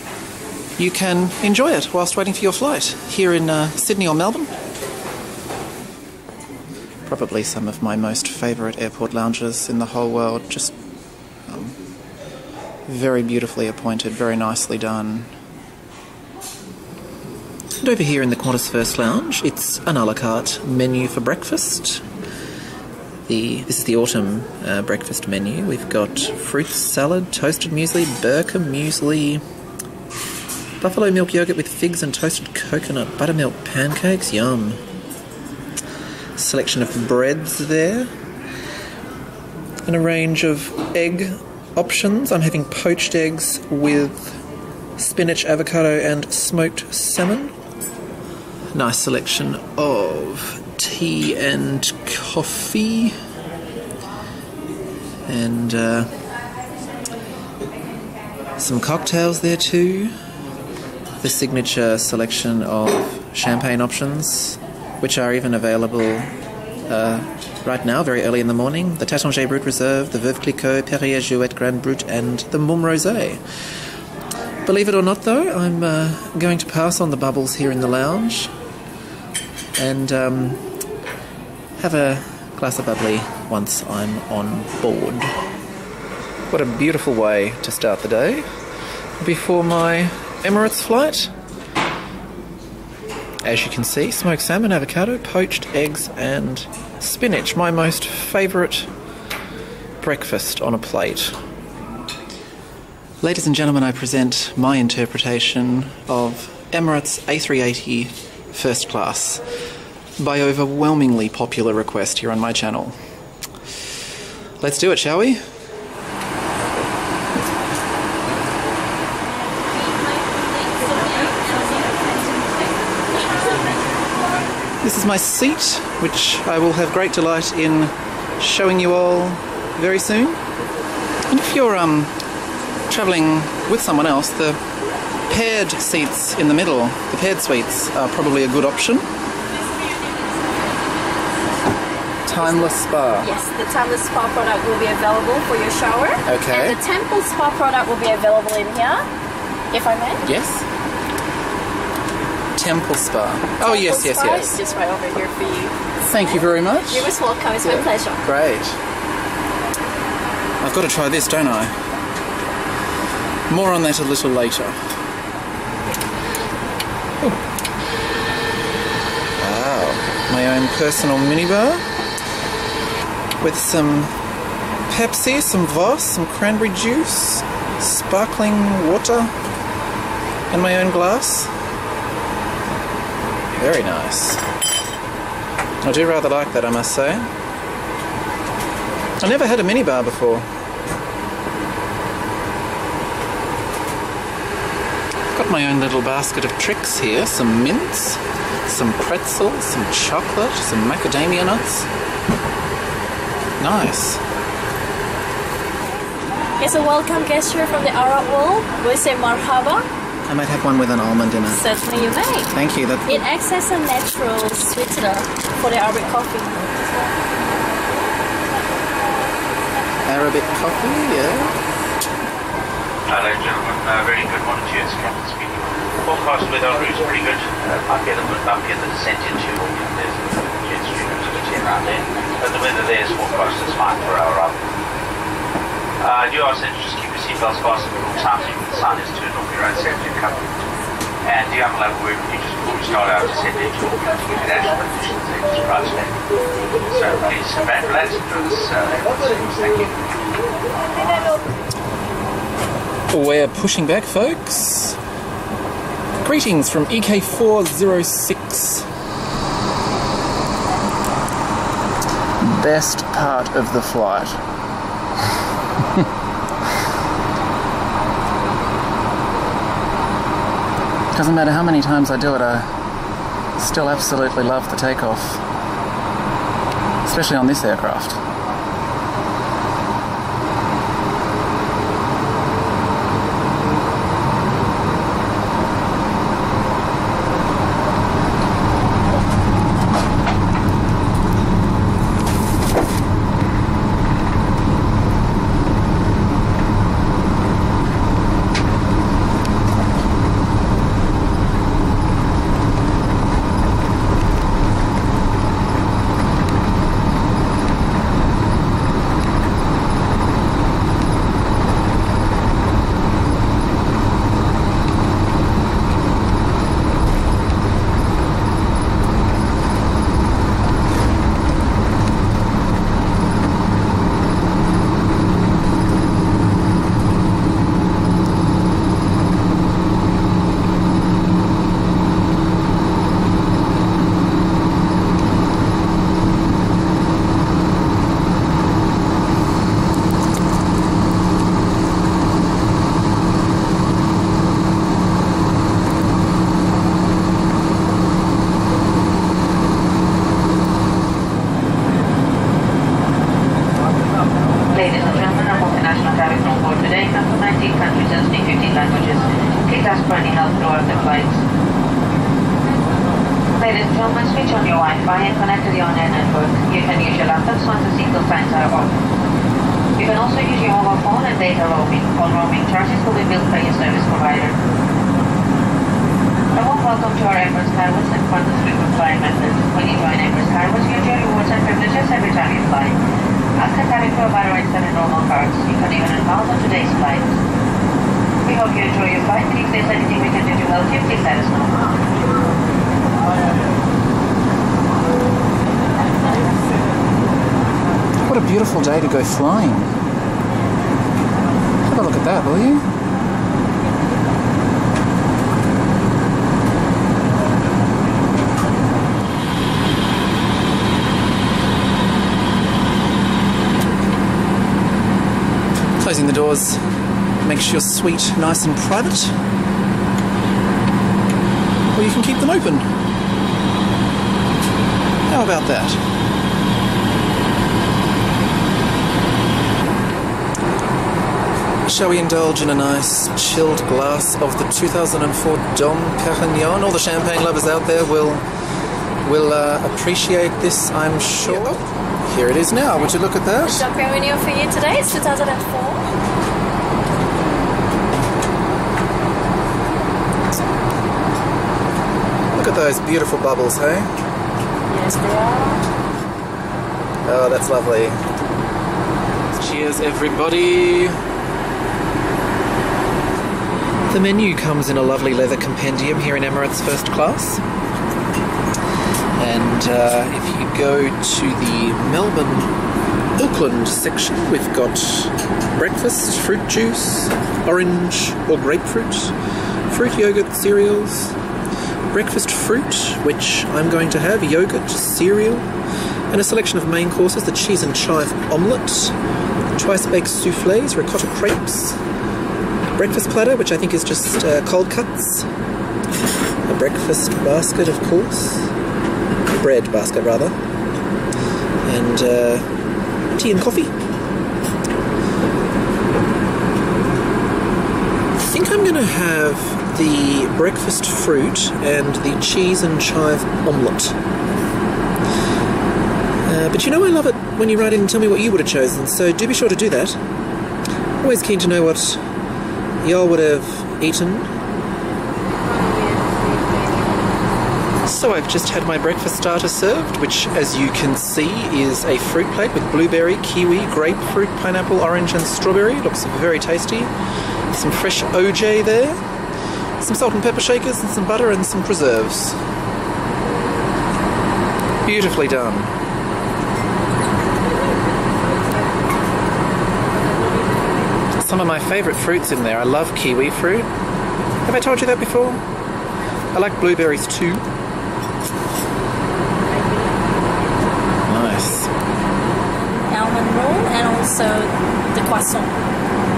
you can enjoy it whilst waiting for your flight here in uh, Sydney or Melbourne. Probably some of my most favourite airport lounges in the whole world. Just um, very beautifully appointed, very nicely done. And over here in the Qantas First Lounge, it's an a la carte menu for breakfast. The this is the autumn uh, breakfast menu. We've got fruit salad, toasted muesli, Bircher muesli, buffalo milk yogurt with figs and toasted coconut, buttermilk pancakes. Yum. Selection of breads there, and a range of egg options. I'm having poached eggs with spinach, avocado, and smoked salmon. Nice selection of tea and coffee. and uh, some cocktails there too. The signature selection of champagne options, which are even available uh, right now, very early in the morning. The Taittinger Brut Reserve, the Veuve Clicquot, Perrier Jouet Grand Brut, and the Mumm Rosé. Believe it or not, though, I'm uh, going to pass on the bubbles here in the lounge and um, have a glass of bubbly once I'm on board. What a beautiful way to start the day before my Emirates flight. As you can see, smoked salmon, avocado, poached eggs, and spinach. My most favourite breakfast on a plate. Ladies and gentlemen, I present my interpretation of Emirates A380 First Class by overwhelmingly popular request here on my channel. Let's do it, shall we? This is my seat, which I will have great delight in showing you all very soon. And if you're um, travelling with someone else, the paired seats in the middle, the paired suites, are probably a good option. Timeless Spa. Yes, the Timeless Spa product will be available for your shower. Okay. And the Temple Spa product will be available in here, if I may. Yes? Temple Spa. Oh, yes, Temple yes, Spa yes. is just right over here for you. Thank you very much. You're most welcome. It's my pleasure. Great. I've got to try this, don't I? More on that a little later. Ooh. Wow. My own personal minibar with some Pepsi, some Voss, some cranberry juice, sparkling water, and my own glass. Very nice. I do rather like that, I must say. I never had a minibar before. Got my own little basket of tricks here some mints, some pretzels, some chocolate, some macadamia nuts. Nice. It's a welcome gesture from the Arab world. We say marhaba. I might have one with an almond in it. Certainly you may. Thank you. That It acts as a natural sweetener for the Arabic coffee. Arabic coffee, yeah. Hello, gentlemen. Uh, very good morning to you. It's Captain speaking. Forecast weather on route is pretty good. Uh, might be a little bit bumpy at the descent into Auckland. There's a jet stream to the around there. But the weather there is forecast is fine for our run. Uh, I do ask you just keep your seatbelts fastened at all times. Even the sign is turned off your own safety and. And do you have a level word with you just before we start out to set into Auckland to get actual conditions there just price that. So please sit back, relax, enjoy this uh, Thank you. We're pushing back, folks. Greetings from E EK406. Best part of the flight. Doesn't matter how many times I do it, I still absolutely love the takeoff. Especially on this aircraft. Ask for any help throughout the flight. Ladies and gentlemen, switch on your Wi-Fi and connect to the on-air network. You can use your laptops once the seatbelt signs are off. You can also use your mobile phone and data roaming. All roaming charges will be billed by your service provider. A warm welcome to our Emirates Skywards and Qantas frequent flying methods. When you join Emirates Skywards, you enjoy rewards and privileges every time you fly. Ask a cabin crew about rates and normal cards. You can even miles on today's flight. Hope you enjoy your flight, and if there's anything we can do to help you, please let us know. What a beautiful day to go flying. Have a look at that, will you? Closing the doors makes your suite nice and private. Or you can keep them open. How about that? Shall we indulge in a nice chilled glass of the 2004 Dom Perignon? All the champagne lovers out there will will uh, appreciate this, I'm sure. Here it is now. Would you look at that? Dom Perignon for you today. It's 2004. Look at those beautiful bubbles, hey? Yes, they are. Oh, that's lovely. Cheers, everybody. The menu comes in a lovely leather compendium here in Emirates First Class. And uh, if you go to the Melbourne Auckland section, we've got breakfast, fruit juice, orange or grapefruit, fruit yogurt cereals, breakfast fruit, which I'm going to have, yogurt, cereal, and a selection of main courses the cheese and chive omelette, twice baked souffles, ricotta crepes, breakfast platter, which I think is just uh, cold cuts, a breakfast basket, of course, bread basket rather, and uh, tea and coffee. I think I'm going to have the breakfast fruit and the cheese and chive omelette. Uh, but you know, I love it when you write in and tell me what you would have chosen, so do be sure to do that. Always keen to know what y'all would have eaten. So I've just had my breakfast starter served, which, as you can see, is a fruit plate with blueberry, kiwi, grapefruit, pineapple, orange, and strawberry. Looks very tasty. Some fresh OJ there, some salt and pepper shakers, and some butter, and some preserves. Beautifully done. Some of my favourite fruits in there. I love kiwi fruit. Have I told you that before? I like blueberries too. Nice. Almond roll and also the croissant.